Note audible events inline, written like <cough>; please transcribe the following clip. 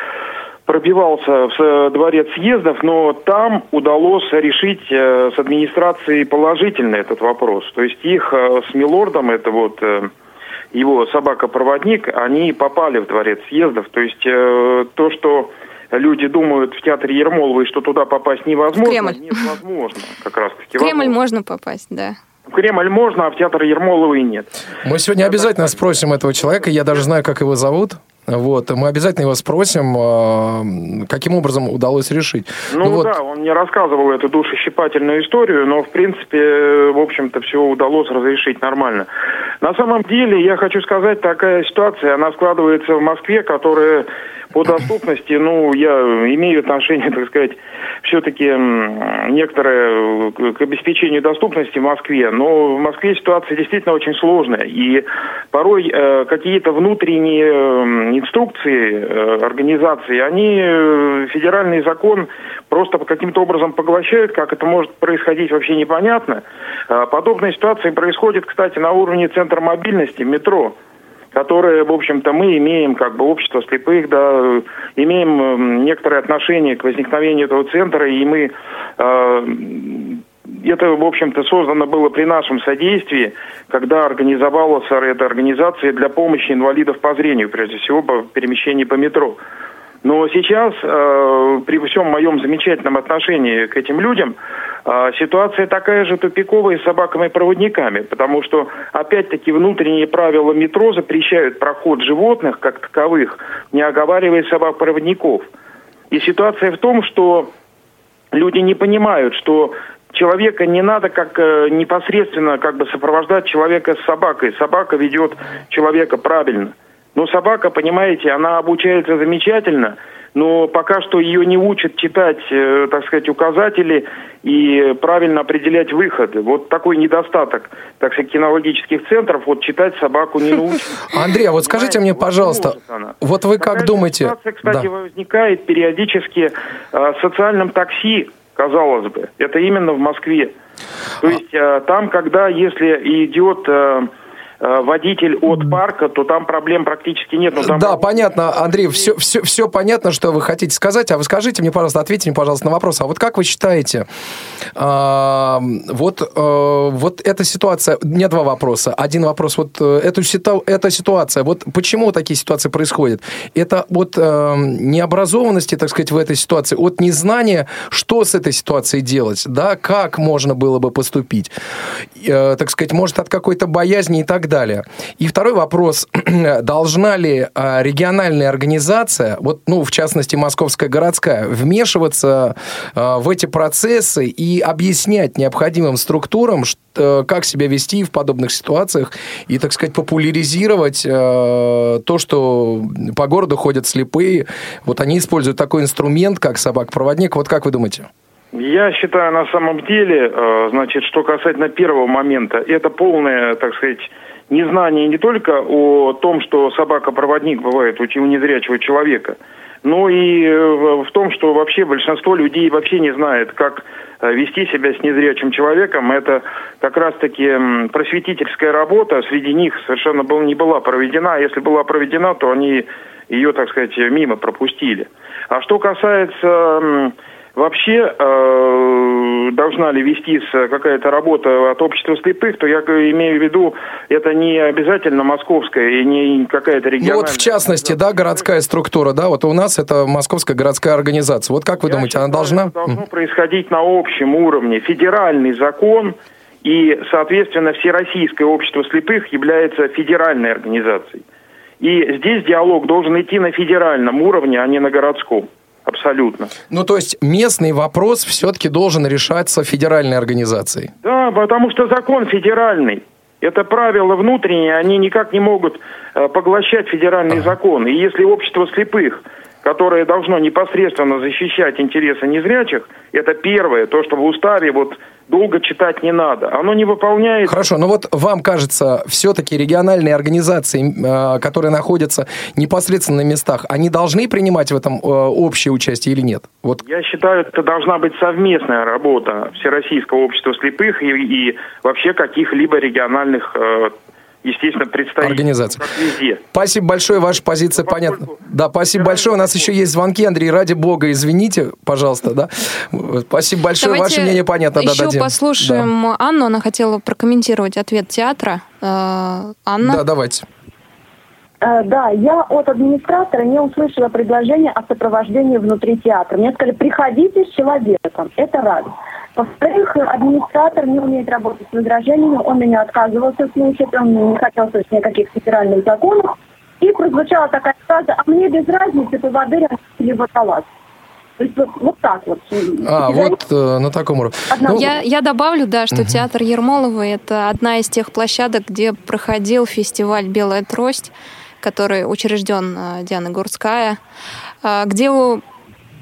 пробивался в дворец съездов, но там удалось решить э, с администрацией положительно этот вопрос. То есть их э, с Милордом, это вот э, его собака-проводник, они попали в дворец съездов. То есть то, что люди думают в театре Ермоловой, что туда попасть невозможно, Кремль. невозможно как раз таки. В Кремль можно попасть, да. В Кремль можно, а в театр Ермоловой нет. Мы сегодня обязательно спросим этого человека, я даже знаю, как его зовут. Вот, мы обязательно его спросим, а, каким образом удалось решить. Ну, ну да, он мне рассказывал эту душещипательную историю, но в принципе, в общем-то, все удалось разрешить нормально. На самом деле, я хочу сказать, такая ситуация, она складывается в Москве, которая по <laughs> доступности, ну, я имею отношение, так сказать, все-таки некоторое к обеспечению доступности в Москве, но в Москве ситуация действительно очень сложная, и порой э, какие-то внутренние инструкции э, организации, они э, федеральный закон просто каким-то образом поглощают, как это может происходить вообще непонятно. Э, подобная ситуация происходит, кстати, на уровне центра мобильности, метро которые, в общем-то, мы имеем, как бы общество слепых, да, имеем эм, некоторое отношение к возникновению этого центра, и мы это, в общем-то, создано было при нашем содействии, когда организовалась эта организация для помощи инвалидов по зрению, прежде всего, по перемещению по метро. Но сейчас, э, при всем моем замечательном отношении к этим людям, э, ситуация такая же тупиковая с собаками-проводниками, потому что, опять-таки, внутренние правила метро запрещают проход животных, как таковых, не оговаривая собак-проводников. И ситуация в том, что люди не понимают, что человека не надо как э, непосредственно как бы сопровождать человека с собакой. Собака ведет человека правильно. Но собака, понимаете, она обучается замечательно, но пока что ее не учат читать, э, так сказать, указатели и правильно определять выходы. Вот такой недостаток, так сказать, кинологических центров, вот читать собаку не научат. <laughs> Андрей, а вот скажите мне, пожалуйста, вот вы как думаете... Ситуация, кстати, возникает периодически э, в социальном такси, казалось бы. Это именно в Москве. То есть э, там, когда, если идет э, водитель от парка, то там проблем практически нет. Но там Да, понятно, Андрей, все, все, все понятно, что вы хотите сказать, а вы скажите мне, пожалуйста, ответьте мне, пожалуйста, на вопрос. А вот как вы считаете, а, вот, э, вот эта ситуация, у меня два вопроса. Один вопрос, вот э, эту ситу, эта ситуация, вот почему такие ситуации происходят? Это от э, необразованности, так сказать, в этой ситуации, от незнания, что с этой ситуацией делать, да, как можно было бы поступить, Э, так сказать, может, от какой-то боязни и так далее. И второй вопрос, <clears throat> должна ли э, региональная организация, вот, ну, в частности, Московская городская, вмешиваться э, в эти процессы и объяснять необходимым структурам, э, как себя вести в подобных ситуациях и, так сказать, популяризировать э, то, что по городу ходят слепые. Вот они используют такой инструмент, как собак-проводник. Вот как вы думаете? Я считаю, на самом деле, э, значит, что касательно первого момента, это полное, так сказать, незнание не только о том, что собака-проводник бывает у незрячего человека, но и э, в том, что вообще большинство людей вообще не знает, как э, вести себя с незрячим человеком. Это как раз-таки просветительская работа среди них совершенно не была проведена. А Если была проведена, то они ее, так сказать, мимо пропустили. А что касается вообще э, должна ли вестись какая-то работа от общества слепых, то я имею в виду, это не обязательно московская и не какая-то Ну региональная. вот в частности, да, городская структура, да, вот у нас это Московская городская организация. Вот как вы Я думаете, она должна? должно происходить на общем уровне. Федеральный закон и, соответственно, Всероссийское общество слепых является федеральной организацией. И здесь диалог должен идти на федеральном уровне, а не на городском. Абсолютно. Ну, то есть местный вопрос все-таки должен решаться федеральной организацией. Да, потому что закон федеральный. Это правила внутренние, они никак не могут э, поглощать федеральный закон. И если общество слепых, которое должно непосредственно защищать интересы незрячих, это первое, то, что в уставе вот долго читать не надо. Оно не выполняет Хорошо, но вот вам кажется, все-таки региональные организации, э, которые находятся непосредственно на местах, они должны принимать в этом э, общее участие или нет? Вот Я считаю, это должна быть совместная работа Всероссийского общества слепых и, и вообще каких-либо региональных, э, естественно. Как везде. Спасибо большое, ваша позиция понятна. Да, спасибо большое. У нас еще есть звонки, Андрей, ради бога, извините, пожалуйста, да. Спасибо большое, Давайте ваше мнение понятно. да, еще дадим. послушаем Анну. Она хотела прокомментировать ответ театра. Э, Да. Анна? да, давайте. Э, Да, я от администратора не услышала предложение о сопровождении внутри театра. Мне сказали, приходите с человеком. Это раз. Во-вторых, администратор не умеет работать с возражениями, он меня отказывался слушать, он не хотел слышать никаких федеральных законов. И прозвучала такая фраза, а мне без разницы, по воды или водолаз. То есть вот, вот так вот. А, за вот э, на таком уровне. Одна- Ну, Я, я добавлю, да, что театр Ермолова это одна из тех площадок, где проходил фестиваль Белая трость, который учрежден э, Диана Гурская, э, где у-